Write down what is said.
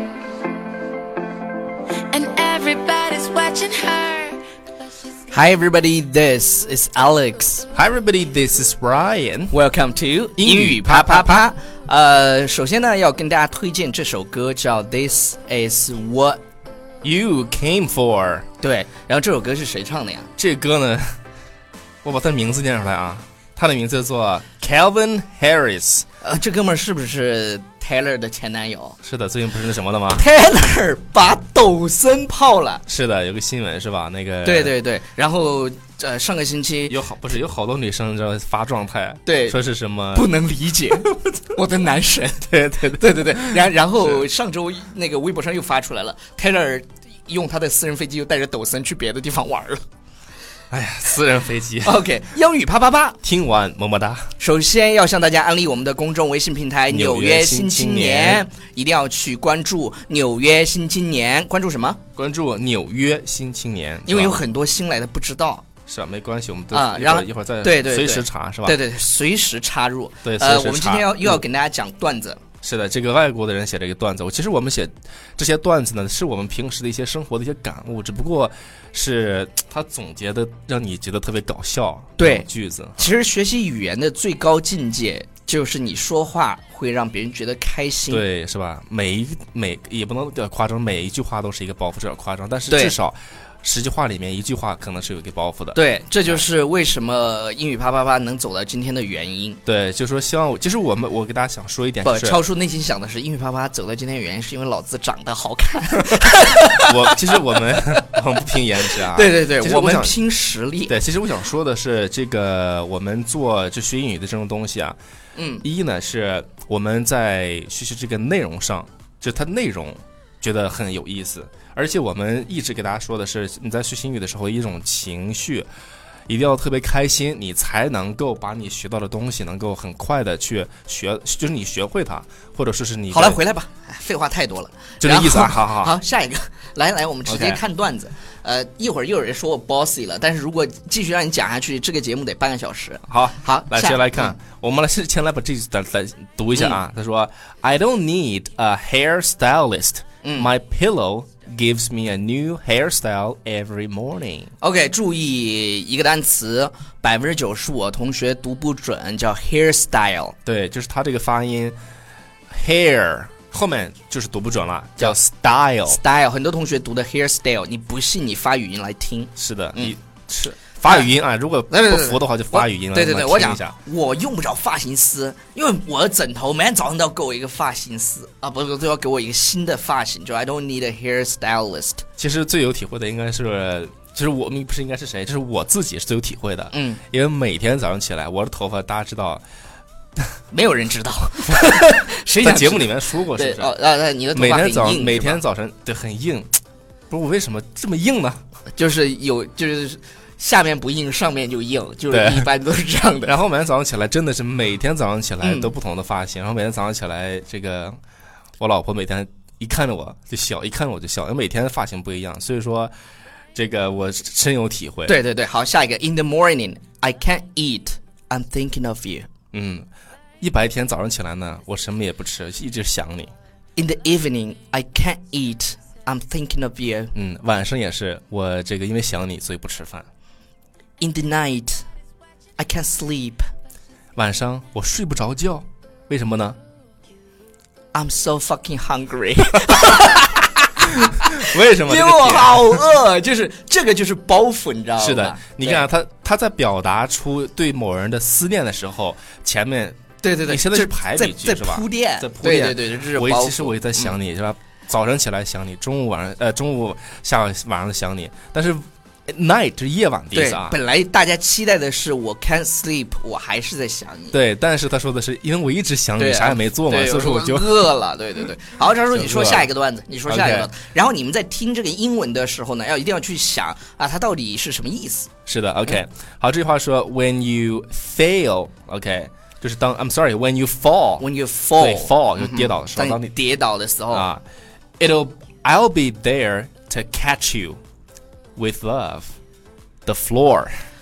And everybody's watching her. Hi, everybody. This is Alex. Hi, everybody. This is Ryan. Welcome to 英语啪啪啪。呃，首先呢，要跟大家推荐这首歌，叫《This Is What》。 You came for 对，然后这首歌是谁唱的呀？这歌呢，我把他的名字念出来啊。他的名字叫做 Calvin Harris。呃，这哥们儿是不是 Taylor 的前男友是的，最近不是那什么了吗？ ？Taylor 把抖森泡了。是的，有个新闻是吧？那个对，对对，然后呃，上个星期有好不是有好多女生这发状态，对说是什么不能理 解我的男神。对对对对对对，然然后上周那个微博上又发出来了，Taylor 用他的私人飞机又带着抖森去别的地方玩 了。哎呀，私人飞机。 OK，英 语啪啪啪。听完么么哒，首先要向大家安利我们的公众微信平台《纽纽约约新新青青年年》，一定要去关注《纽约新青年》，关注什么？关注纽约新青年，因为是有吧很多新来的不知道，是吧？没关系，我们都啊一会然后儿一会儿再对对随对时查啊是吧？对对对，随时插入。对随呃，时我们插今天要嗯又要给大家讲段子，是的，这个外国的人写了一个段子。我其实我们写这些段子呢，是我们平时的一些生活的一些感悟，只不过是他总结的，让你觉得特别搞笑。对这种句子，其实学习语言的最高境界就是你说话会让别人觉得开心。对，是吧？每一每也不能比较夸张，每一句话都是一个包袱，这点夸张。但是对至少十句话里面一句话可能是有一个包袱的。对，这就是为什么英语啪啪啪能走到今天的原因。对，就说希望我，其实我们我给大家想说一点，不哎就，是超叔内心想的是，英语啪啪走到今天的原因是因为老子长得好看。我其实我们 我们不凭颜值啊，对对对其，实我我们想拼实力。对，其实我想说的是，这个我们做就学英语的这种东西啊，嗯，一呢是我们在学习这个内容上，就它内容觉得很有意思，而且我们一直给大家说的是，你在学习英语的时候，一种情绪一定要特别开心，你才能够把你学到的东西能够很快的去学，就是你学会它，或者说是你好了，在回来吧，哎废话太多了，就那意思啊，然后好好好，好，下一个， 来来，我们直接 OK 看段子。呃，一会儿又有人说我 bossy 了，但是如果继续让你讲下去，这个节目得半个小时。好。 好，来，下先来看，我们来是先来把这句来来读一下嗯啊。他说：“I don't need a hairstylist. 嗯 My pillow gives me a new hairstyle every morning.” OK，注意一个单词，百分之九十我同学读不准，叫 hairstyle。对，就是他这个发音，hair 后面就是读不准嗯了，叫 style。 style，很多同学读的 hairstyle，你不信你发语音来听。是的，嗯你是发语音啊，如果不来来来服的话就我发语音了。对对那对，么我听讲一下，我用不着发型师，因为我的枕头每天早上都要给我一个发型师啊，不是都要给我一个新的发型，就 I don't need a hairstylist。其实最有体会的应该是。其实我们不是应该是谁，就是我自己是最有体会的，嗯，因为每天早上起来，我的头发大家知道，没有人知道，谁在想节目里里面说过，是对不是？哦啊啊，你的头每发很硬天早是吧每天早晨对很硬，不是我为什么这么硬呢？就是有就是下面不硬，上面就硬，就是对一般都是这样的。然后每天早上起来真的是每天早上起来嗯都不同的发型，然后每天早上起来这个我老婆每天一看着我就笑，一看着我就笑，因为每天发型不一样，所以说这个我深有体会。， 对对对，好，下一个 In the morning I can't eat, I'm thinking of you. 嗯，一白天早上起来呢，我什么也不吃，一直想你。 In the evening I can't eat, I'm thinking of you. 嗯，晚上也是，我这个因为想你，所以不吃饭。 In the night I can't sleep, 晚上我睡不着觉，为什么呢？ I'm so fucking hungry. 为什么因这为个点？我好饿，就是这个就是包袱，你知道吗？是的，你对看啊，他他在表达出对某人的思念的时候，前面对对对，你现在就是排在比句在是吧铺垫，在铺垫呃对对对，这是我包其实袱嗯我也在想你是吧？早上起来想你，中午晚上呃中午下晚上想你，但是呃 night 就是夜晚的意对思啊，。本来大家期待的是我 can't sleep，我还是在想你。对，但是他说的是，因为我一直想你，对，啊嗯啥也没做嘛，对所以说我就饿了。对对对，好，张叔，就你说饿了下一个段子，你说下一个 OK 段子。然后你们在听这个英文的时候呢，要一定要去想啊，它到底是什么意思？ 是的，OK。嗯好，这句话说 When you fail，OK，就是当 I'm sorry，When you fall， When you 对 fall，嗯 fall 就跌倒的时候，当当你你跌倒的时候啊，It'll I'll be there to catch you with love，the floor。